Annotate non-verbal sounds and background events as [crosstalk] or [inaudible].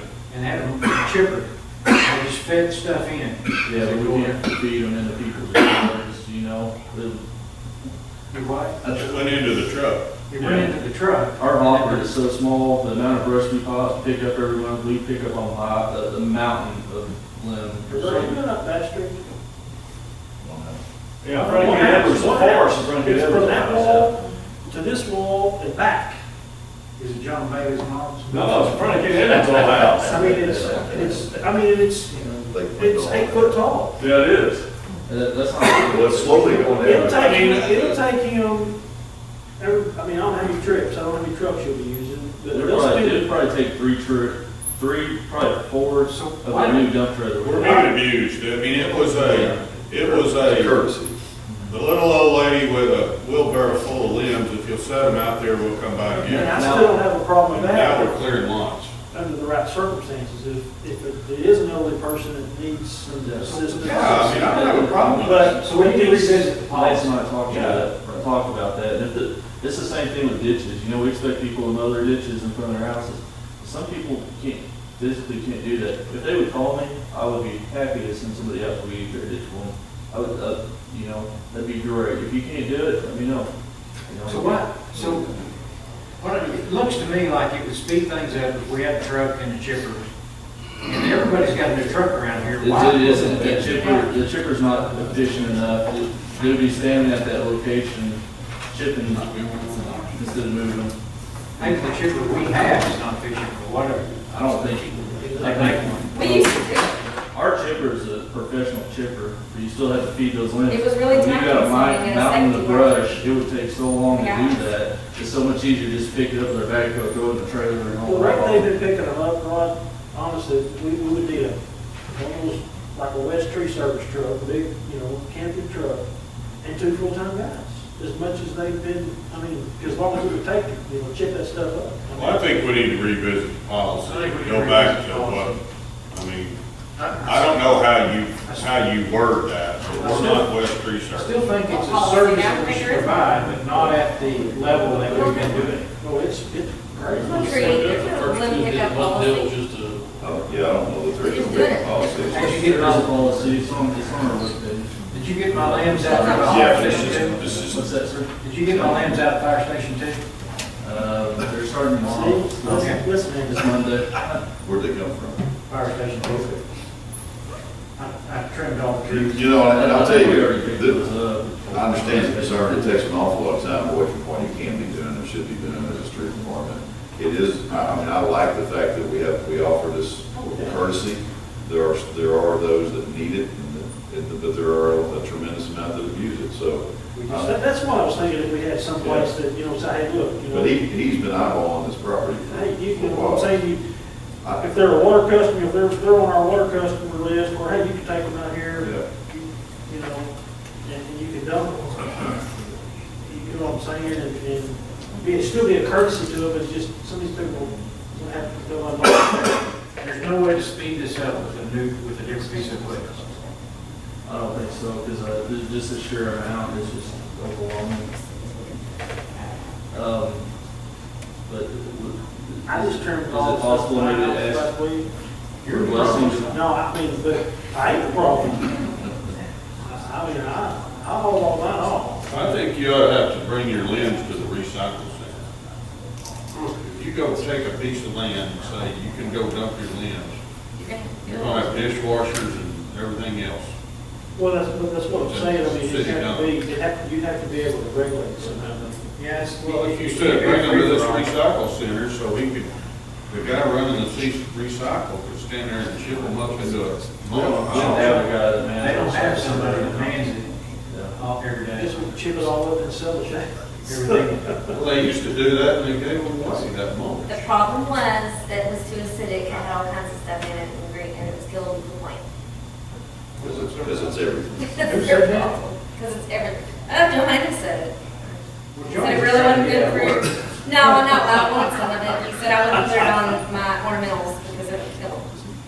and had a chipper, they just fed stuff in. Yeah, but we can't feed them into people's yards, you know? You what? It went into the truck. You went into the truck, Our hopper is so small, the amount of brush we pop, pick up every one, we pick up on high, the, the mountain of limb. Does that even up that street? Yeah, Right, Frankie yeah, Evers, the one forest house. is Frankie It's from Evers' that house. wall to this wall and back. is it John Bailey's mom's? No, it's Frankie Evers' old house. I mean, it's, it's, I mean, it's, it's eight foot tall. Yeah, it is. That, that's [coughs] not. Well, it's slowly going It'll down. take, you- it'll take him, every- I mean, I don't have any trips, I don't have any trucks you'll be using, but It'll they'll probably, it'll spend, probably take three trip, three, probably four of So the why- new dump trailer. We're not abused. I mean, it was a, it was a. Courtesy. The little old lady with a wheelbarrow full of limbs, if you'll set them out there, we'll come by and again. I still don't have a problem And with Now we're that, clearing lots. under the right circumstances, if, if it- it is an elderly person that needs some assistance. Yeah, I mean, I don't have a problem with it. But, So we need to revisit the Lance policy. and I talked about, that- talked about that, and if the, it's the same thing with ditches, you know, we expect people to mow their ditches in front of their houses. Some people can't, physically can't do that, if they would call me, I would be happy to send somebody out to weed their ditch for them. I would, uh, you know, that'd be great, if you can't do it, let me know. You know? So what, so, what, it- it looks to me like it would speed things up if we had a truck and a chipper. And everybody's got a new truck around here. Why- It it isn't, the chipper, the chipper's not efficient enough, It- they'd be standing at that location, chipping, instead of moving them. Maybe the chipper we have is not efficient or whatever. I don't think, I think We used to do it. Our chipper is a professional chipper, but you still have to feed those limbs. It was really If you got a time-consuming mi- and a mountain of safety brush, it would take so long to Yeah. do that. It's so much easier to just pick it up with a backhoe, throw it in the trailer and the haul it rate off. they've been picking them up, Rod, honestly, we, we would need a, one of those, like a West Tree Service truck, big, you know, camping truck, and two full-time guys, as much as they've been, I mean, as long as it would take, you know, check that stuff up. I mean, Well, I think we need to revisit the policy, I think we need to go back to revisit the what, policy. I mean, I don't know how you, how you word that, but we're not West Tree I Service. still think it's a service that we should provide, but not at the level that we've been doing. No, it's, it's great. Create a limb hiccup policy. Oh, Yeah, I don't know that Just do it. As you There get is a my, policy, it's on, it's on our webpage. did you get my lambs out of the fire Yeah, but this station is, this is, What's that, sir? too? Did you get my lambs out of the fire station too? Uh, they're starting tomorrow. See, It's- listen, listen, man, It's Monday. Where'd they come from? Fire station too. I, I trimmed all the trees. You know, and I'll tell think uh, we you, already picked the- those up. I understand the concern, it takes an awful lot of time away from what you can be doing and should be doing as a street department. It is, I I mean, I like the fact that we have, we offer this courtesy. There are, there are those that need it, and the- and the- but there are a tremendous amount that abuse it, so. we just- uh, that- That's why I was thinking if we had someplace that, you know, say, hey, look, you know, But he, he's been eyeballing this property for hey, you a can, while. say you, I- If they're a water customer, if they're, if they're on our water customer list, or hey, you can take them out here, Yeah. you you know, and and you can dump them. You know what I'm saying, and, and be, it'd still be a courtesy to them, it's just, some of these people will have to go on. There's no way to speed this up with a new, with a different piece of equipment. I don't think so, because uh, there's just a sheer amount is just overwhelming. Um, but. w- I just turned Is it it off. possible maybe to ask Last week. your blessings? No, I mean, but I ain't the problem. I I mean, I, I hold all mine off. I think you ought to have to bring your limbs to the recycle center. If you go take a piece of land and say, you can go dump your limbs, You can do you're it. gonna have dishwashers and everything else. Well, that's, but that's what I'm saying, I mean, you have to be, you have, you have to be able to regulate somehow. Yes. Well, if you said, bring them to this recycle center, so we could, the guy running the ce- recycle could stand there and chip them up into a. We don't we don't have a guy that They don't manages. have somebody that mans Yeah. it off every day, Just would chip it all up and sell it. everything. Well, they used to do that and they gave them away that moment. The problem was that it was too acidic, it had all kinds of stuff in it, and green, and it was killed with the point. [laughs] Because it's everything. Who said that? Because it's everything. Oh, Johanna said it. Well, John Said it was really trying wasn't to good get for at you. work. No, no, I don't want some of it. He said I wouldn't put it on my ornamentals because it would kill them.